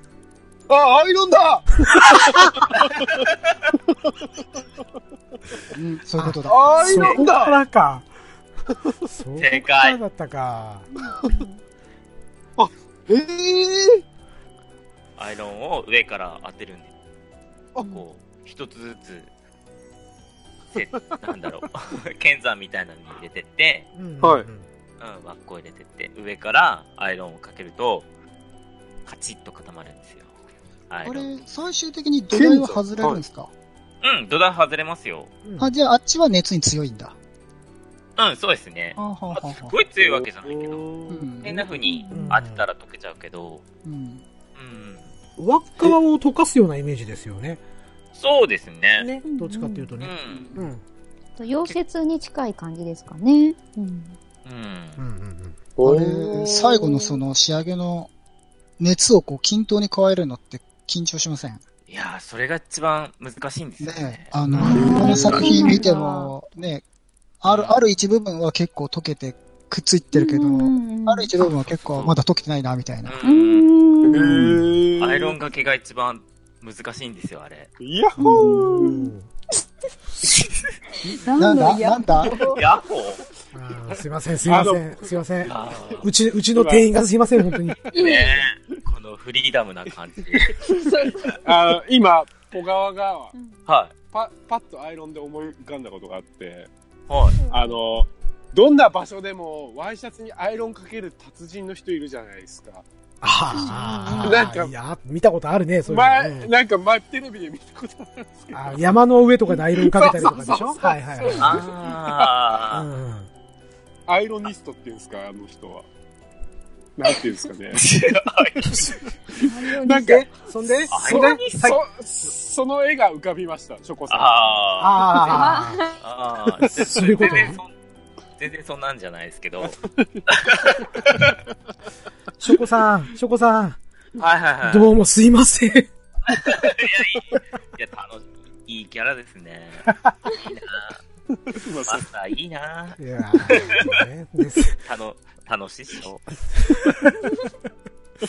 あ、アイロンだうん、そういうことだ。アイそロンこだからか。そこ正か解ら。だったか。ええアイロンを上から当てるんで、あこう、一つずつ、せなんだろう、 剣山みたいなのに入れてって、うんうんうんはいうん、輪っこ入れてって、上からアイロンをかけると、カチッと固まるんですよ。アあイロン。れ、最終的に土台は外れるんですかうん、土台外れますよ。うんあ、じゃああっちは熱に強いんだ。うん、そうですね。はははすごい強いわけじゃないうけど、ど。ん変な風に当てたら溶けちゃうけど、うん。うん、輪っかを溶かすようなイメージですよね。そうですね。ね。どっちかっていうとうね。ん、うん。と溶接に近い感じですかね。うん。うんうんう、んうん。あれ、最後のその仕上げの熱をこう均等に加えるのって緊張しませんいやー、それが一番難しいんですよねね。あの、うんこの作品見ても、ね、ある、ある一部分は結構溶けてくっついてるけど、ある一部分は結構まだ溶けてないな、みたいな。う、うんん。うんえアイロン。掛けが一番難しいんですよ、あ れ。ヤッホーな何んのだいやなんだヤッホあーすいません、すいません、すいません。ーうち、うちの店員がすいません、本当に。ねえこのフリーダムな感 じ。あ今、小川が、はパパッとアイロンで思い浮かんだことがあって、い。はい。あの、どんな場所でもワイシャツにアイロンかける達人の人いるじゃないですか。ああ、なんかいや、見たことあるね、そういうの前、ね。なんか前テレビで見たことあるんですけど。あー山の上とかでアイロンかけたりとかでしそうそうょそうそうはいはいはあい。うー。んうん。アイロニストっていうんですか、あの人は。なんていうんですかね。なんか、で、そんで、アそイのロニストそその絵が浮かびました、ショコさん。あああ、ー。あー。 そういうことね全然そん全然そんなんじゃないですけ ど。はいショコさん、ショコさん、はいはい。どうもすいません。いや、いい。いや、楽しい。いいキャラですね。いいなすいませマんスターいいないやーねです楽、楽しそう。